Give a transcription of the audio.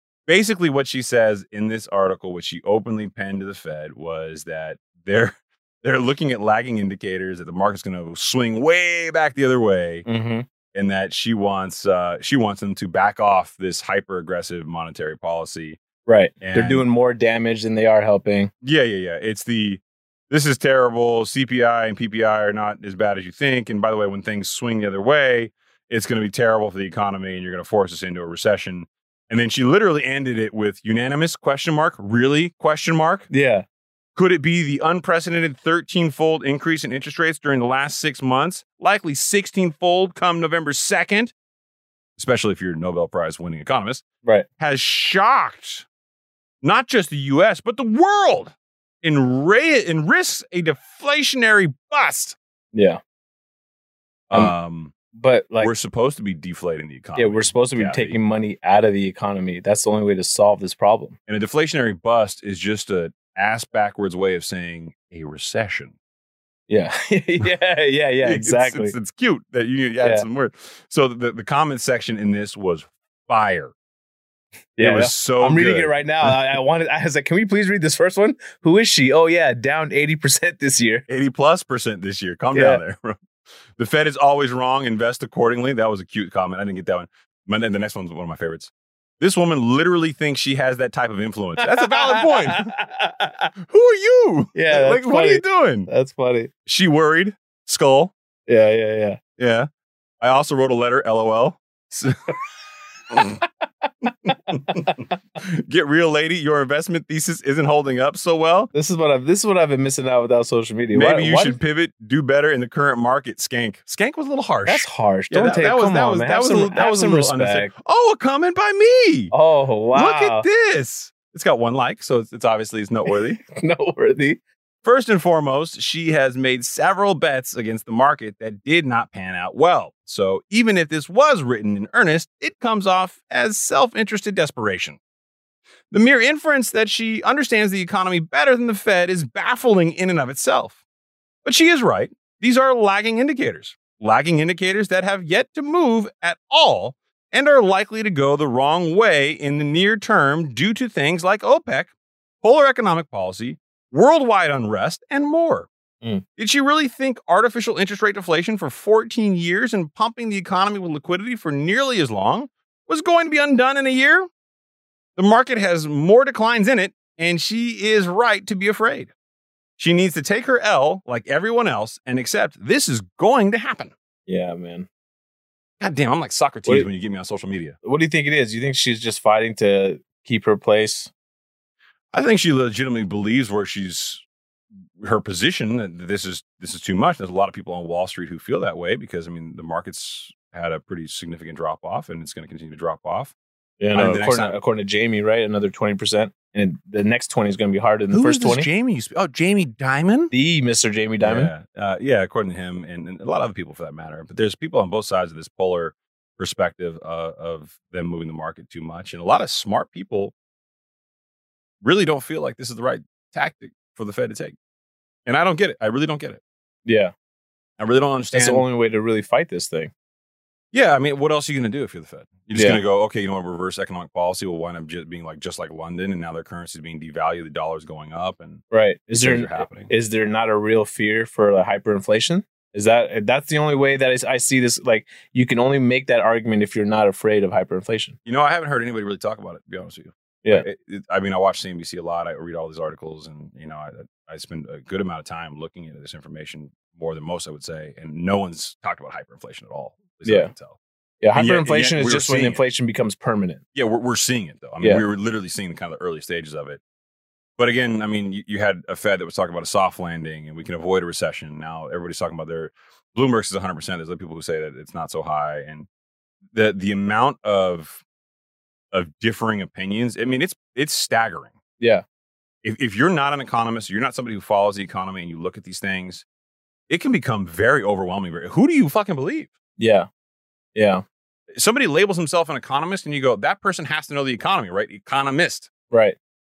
Basically, what she says in this article, which she openly penned to the Fed, was that they're they're looking at lagging indicators that the market's going to swing way back the other way, Mm-hmm. and that she wants uh, she wants them to back off this hyper aggressive monetary policy. Right. They're And- doing more damage than they are helping. Yeah, yeah, yeah. It's the this is terrible. CPI and PPI are not as bad as you think. And by the way, when things swing the other way, it's going to be terrible for the economy, and you're going to force us into a recession. And then she literally ended it with unanimous question mark. Really question mark? Yeah. Could it be the unprecedented 13 fold increase in interest rates during the last six months? Likely 16 fold come November 2nd, especially if you're a Nobel Prize winning economist Right. has shocked not just the US, but the world and, ra- and risks a deflationary bust. Yeah. Um, Um, But like we're supposed to be deflating the economy. yeah, we're supposed to be Kathy. taking money out of the economy. That's the only way to solve this problem. And a deflationary bust is just a ass backwards way of saying a recession. Yeah. yeah. Yeah. Yeah. It's- Exactly. It's, it's cute that you you add Yeah. some words. So the, the comment section in this was fire. yeah. it was so I'm reading good. it right now. I, I wanted. I was like, "Can we please read this first one? Who is she? Oh yeah, down eighty percent this year. 80 plus percent this year. Calm Yeah. down there. bro. The Fed is always wrong. Invest accordingly. That was a cute comment. I didn't get that one. And then the next one's one of my favorites. This woman literally thinks she has that type of influence. That's a valid point. point. Who are you? Yeah, like, that's what are you doing? That's funny. She worried. Skull. Yeah. Yeah. Yeah. Yeah. I also wrote a letter, LOL. So- Get real, lady. Your investment thesis isn't holding up so well. This is what I've. This is what I've been missing out without social media. Maybe Why- you why- should pivot, do better in the current market. Skank. Skank was a little harsh. That's harsh. Yeah, Don't that, take. that was come that on, was man. that Have was some, a little, that have was some a little unnecessary. respect. Oh, a comment by me. Oh wow! Look at this. It's got one like, so it's, it's obviously it's noteworthy. Noteworthy. First and foremost, she has made several bets against the market that did not pan out well. So even if this was written in earnest, it comes off as self interested desperation. The mere inference that she understands the economy better than the Fed is baffling in and of itself. But she is right. These are lagging indicators, lagging indicators that have yet to move at all and are likely to go the wrong way in the near term due to things like OPEC, polar economic policy, worldwide unrest, and more. Mm. Did she really think artificial interest rate deflation for 14 years and pumping the economy with liquidity for nearly as long was going to be undone in a year? The market has more declines in it, and she is right to be afraid. She needs to take her L like everyone else and accept this is going to happen. Yeah, man. God damn, I'm like Socrates Wait. when you get me on social media. What do you think it is? You think she's just fighting to keep her place? I think she legitimately believes where she's her position that this is this is too much. There's a lot of people on Wall Street who feel that way because I mean the markets had a pretty significant drop off and it's going to continue to drop off. Yeah, no, according, according to, to- Jamie, right? Another twenty percent, and the next twenty is going to be harder than the first twenty. Jamie? you sp- Oh, Jamie Dimon. the Mister Jamie Diamond. Yeah, uh, yeah, according to him and, and a lot of other people for that matter. But there's people on both sides of this polar perspective uh, of them moving the market too much, and a lot of smart people really don't feel like this is the right tactic for the Fed to take. And I don't get it. I really don't get it. Yeah, I really don't that's understand. the only way to really fight this thing. yeah, I mean, what else are you going to do if you're the Fed? You're just Yeah. going to go, okay, you know what? Reverse economic policy will wind up just being like just like London, and now their currency is being devalued, the dollar's going up, and Right? Is things are there happening? is there not a real fear for like, hyperinflation? Is that that's the only way that is, I see this? Like, you can only make that argument if you're not afraid of hyperinflation. you know, I haven't heard anybody really talk about it. To be honest with you, Yeah. Like, it- it- I mean, I watch CNBC a lot. I read all these articles, and you know, I I spend a good amount of time looking at this information more than most, I would say, and no one's talked about hyperinflation at all. At least I Yeah. can tell. Yeah, And yet- and hyperinflation yet is we're just when seeing it. inflation becomes permanent. Yeah, we're, we're seeing it though. I mean, Yeah. we were literally seeing the kind of the early stages of it. But again, I mean, you, you had a Fed that was talking about a soft landing and we can avoid a recession. Now everybody's talking about their Bloomberg is 100%. There's other people who say that it's not so high. And the the amount of of differing opinions, I mean, it's it's staggering. Yeah. If, if you're not an economist, you're not somebody who follows the economy and you look at these things, it can become very overwhelming. Who do you fucking believe? Yeah, yeah, Somebody labels himself an economist and you go, that person has to know the economy, right? Economist. right.